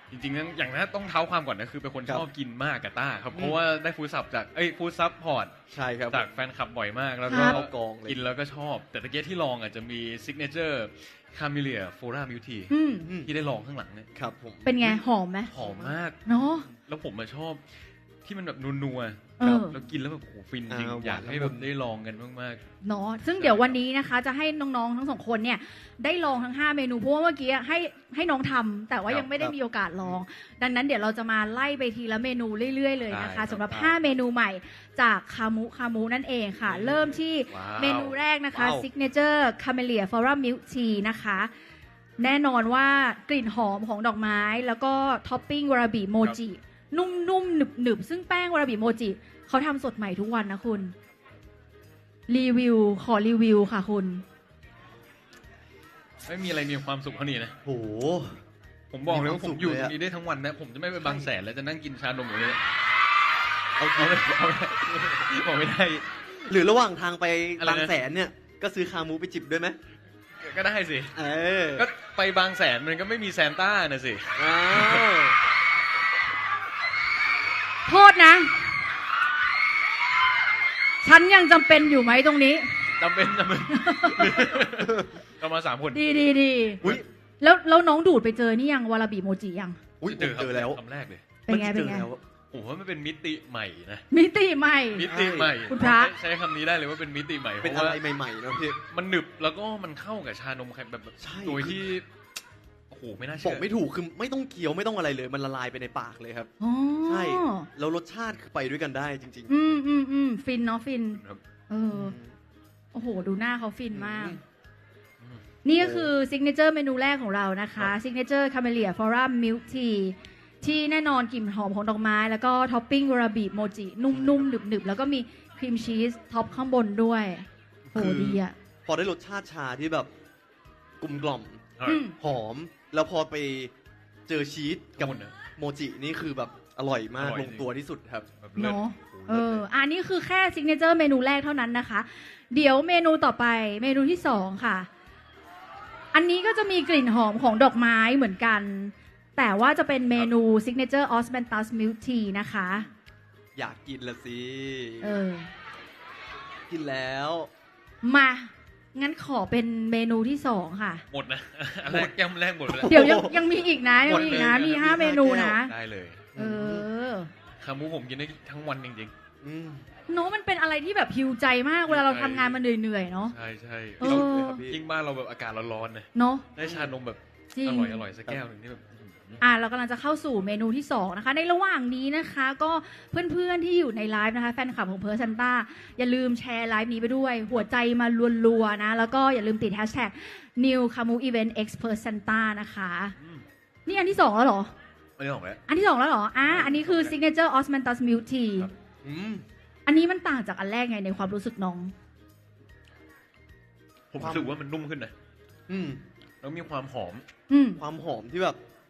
จริงๆนั้นอย่างนั้นต้องเท้าความก่อนนะคือเป็นคนครับชอบกินมากกับต้าครับอืมเพราะว่าได้ฟูดซับจากเอ้ยฟูดซับพอร์ตใช่ครับ จากแฟนคลับบ่อยมากแล้วคก็รับเข้ากองเลย กินแล้วก็ชอบ แต่ตะเกียที่ลองอะจะมีซิกเนเจอร์คาเมเลียโฟราบิวตี้อืมอืม ที่ได้ลองข้างหลังเนี่ยครับผม เป็นไงหอมไหมหอมมาก เนาะ แล้วผมมาชอบ ที่มันแบบนัวเออๆแล้วกินแล้วแบบโอ้โหฟินจริงอ่าหวานอยากให้ละมุแบบนได้ลองกันมากเนาะซึ่งเดี๋ยววันนี้นะคะ จะให้น้องๆทั้งสองคนเนี่ยได้ลองทั้ง 5 เมนูเพราะว่าเมื่อกี้ให้ให้น้องทำแต่ว่าครับยังไม่ได้ครับมีโอกาสลอง ดังนั้นเดี๋ยวเราจะมาไล่ไปทีละเมนูเรื่อยๆเลยนะได้ครัคะบสำหรับได้5เมนูใหม่จากคามูคามูนั่นเองค่ะ เริ่มที่ ๆว้าว เมนูแรกนะคะว้าว Signature Camellia Flora Milk Tea นะคะ แน่นอนว่ากลิ่นหอมของดอกไม้ แล้วก็ท็อปปิ้งวาราบิโมจิ นุ่มๆหนึบๆซึ่งแป้งวาราบิโมจิเขาทำสดใหม่ทุกวันนะคุณ รีวิว ขอรีวิวค่ะคุณ ไม่มีอะไรมีความสุขเท่านี้นะ โห ผมบอกเลยว่าผมอยู่มีตความสุขเลยอะรงนี้ได้ทั้งวันนะ ผมจะไม่ไปบางแสนแล้วจะนั่งกินชานมอยู่เลยเอาจริเอางไม่เอาไม่บอกไม่ได้ หรือระหว่างทางไปอะไรนะบางแสนเนี่ย ก็ซื้อคามูไปจิบด้วยไหมก็ได้สิ เออ ก็ไปบางแสนมันก็ไม่มีแซนต้านะสิอ้าว โทษนะ ฉันยังจำเป็นอยู่ไหมตรงนี้ จำเป็นจำเป็นก็มาสามคนดีดีดีอุ้ยแล้วแล้วน้องดูดไปเจอนี่ยังวาราบิโมจิยัง อุ้ยผมเจอแล้วคำแรกเลยเป็นไงมื่อเป็กี้นไง จอแล้วผมว่ามันเป็นมิติใหม่นะมิติใหม่ มิติใหม่คุณพระ ใช้ใช้คำนี้ได้เลยว่าเป็นมิติใหม่เพเป็นราะอะว่าไรใหม่ๆเนอะพี่ มันหนึบแล้วก็มันเข้ากับชานมไข่แบบแบบใช่ โดยที่ โอ้โหไม่น่าบเชื่อกไม่ถูกคือไม่ต้องเคี้ยวไม่ต้องอะไรเลย มันละลายไปในปากเลยครับอ๋อใช่แล้วรสชาติคือไปด้วยกันได้จริงอืมอืมอืมฟินเนาะฟินครับเออโอ้โห ดูหน้าเขาฟินมากอืมนี่ก็คือซิกเนเจอร์เมนูแรกของเรานะคะซิกเนเจอร์คาเมเลียฟอรัมมิลทีที่แน่นอนกลิ่นหอมของดอกไม้ แล้วก็ท็อปปิ้งวาราบิโมจินุ่มๆหนึบๆ แล้วก็มีครีมชีสท็อปข้างบนด้วยโหคือดีอะพอได้รสชาติชาที่แบบกลมกล่อมอืมหอม แล้วพอไปเจอชีสกับหมดนะโมจินี่คือแบบอร่อยมากอร่อยลจริงงตัวที่สุดครับ แบบเลิศเนาะโอ้โหเอลิศอเลย อันนี้คือแค่ซิกเนเจอร์เมนูแรกเท่านั้นนะคะ เดี๋ยวเมนูต่อไปเมนูที่สองค่ะ อันนี้ก็จะมีกลิ่นหอมของดอกไม้เหมือนกัน แต่ว่าจะเป็นเมนูซิกเนเจอร์ออสเ n นตัสมิลทีนะคะ อยากกินละสิ เออ กินแล้ว มา งั้นขอเป็นเมนูที่สองค่ะ หมดนะอันแรกแก้มแรกหมดไปแล้วเดี๋ยวยังยังมีอีกนะยังหมดมีอีเลกยนะนะมีห้ามีห้าเมนูแก้วนะ ได้เลย เออคามูผมกินได้ทั้งวันจริงอืมเนาะมันเป็นอะไรที่แบบฮิวใจมากเวลาเราทำงานมาเหนื่อยๆเนาะ ๆ ใช่ใช่เอเราอครับพี่ ยิ่งบ้านเราแบบอากาศร้อนๆนะเนาะ ได้ชานมแบบจริง อร่อยอร่อยสักแก้วหนึ่งที่แบบ อื้อหืออะเรากำลังจะเข้าสู่เมนูที่2นะคะในระหว่างนี้นะคะ ก็เพื่อนๆที่อยู่ในไลฟ์นะคะแฟนคลับของเพอร์ซันต้าอย่าลืมแชร์ไลฟ์นี้ไปด้วย หัวใจมารัวๆนะ แล้วก็อย่าลืมติดแฮชแท็ก new camu event x p e r s a n t a นะคะอืมนี่อันที่ 2 แล้วเหรอไม่ได้ของแล้วอันที่ 2 แล้วเหรออะอันนี้คือ signature osmanthus milk tea ครับอืมอันนี้มันต่างจากอันแรกไงในความรู้สึกน้องผมความรู้สึกว่ามันนุ่มขึ้นนะอืมแล้วมีความหอม อืม ความหอมที่แบบ